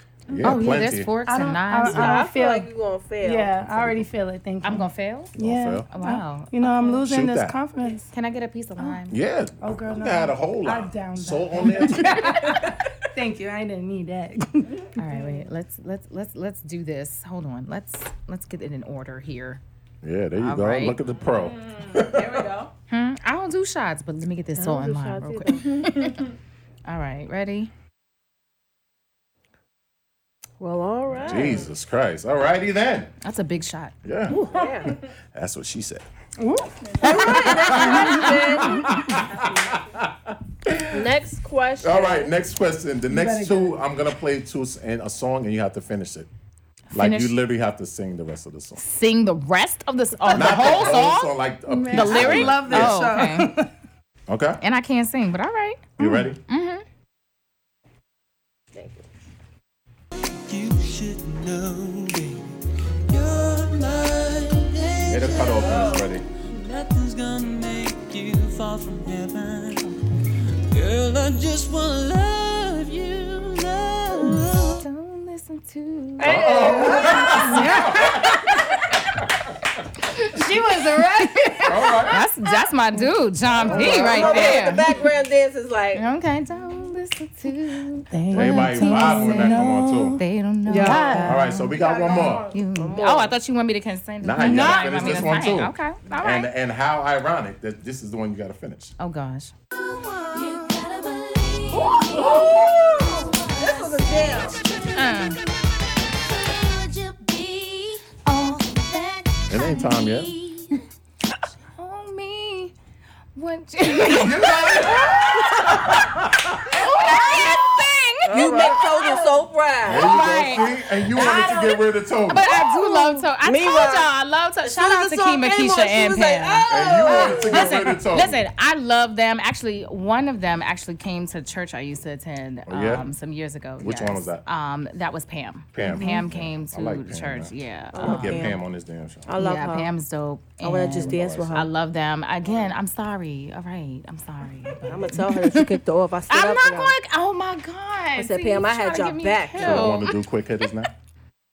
Yeah, oh yeah, plenty. there's forks I and don't- knives. Uh, I- I, I feel feel- like you're gonna fail. Yeah, I already feel it. Thank you. I'm gonna fail. Yeah. fail. Wow. You know, I'm losing Shoot this that. confidence. Can I get a piece of lime? Yeah. Oh, girl, You no. had a whole lot. I downed Salt on there. too. Thank you. I didn't need that. All right, wait. Let's let's let's let's do this. Hold on. Let's let's get it in order here. yeah, there you All go. right. Look at the pro. There we go. Hmm? I don't do shots, but let me get this salt and lime real quick. All right, ready? Well, all right. Jesus Christ. All righty then. That's a big shot. Yeah. Yeah. That's what she said. Next question. All right, next question. The next better two, I'm gonna play two s- and a song, and you have to finish it. Like Finish- you literally have to sing the rest of the song. Sing the rest of this of the Not whole song. like a piece The of it. lyric. love this Oh, show. okay. Okay, And I can't sing, but all right. you ready? You should know, baby, you're mine. Hit a cut off when it's ready. Nothing's gonna make you fall from heaven. Girl, I just wanna love you, love. Don't listen to. she was right. That's that's my dude, John P. Right The there. background dance is like, Okay, don't listen to. Everybody vibing when that come on too. They don't know. All right, so we got one more. You. Oh, I thought you wanted me to consent. Nah, you gotta you finish want me this to one sing. too. Okay, all right. And and how ironic that this is the one you gotta finish. oh gosh. this was a jam. Uh, It ain't time yet. oh me, what? You I can't Oh. sing. You make Togan so There proud. Oh you Right. go, see? And you wanted to get rid of Toby. But I do love to. I Meanwhile, told y'all I love to. Shout out to Kima, Keisha, and Pam. Pam. And you wanted to get Listen, rid of Toby. listen, I love them. Actually, one of them actually came to church I used to attend Oh, yeah? um, some years ago. Which yes. one was that? Um, that was Pam. Pam. Mm-hmm. Pam Mhm. came I to like Pam, church. man. Yeah. I'm gonna get Pam. Pam on this damn show. I love yeah, her. Pam's dope. I want and to just dance with her. I love them. Again, I'm sorry. All right, I'm sorry. but- I'm going to tell her that you kicked her off. I stood I'm up not for her. going. Oh my God. I said, Pam, I had your back. You don't want to do quick hitters now?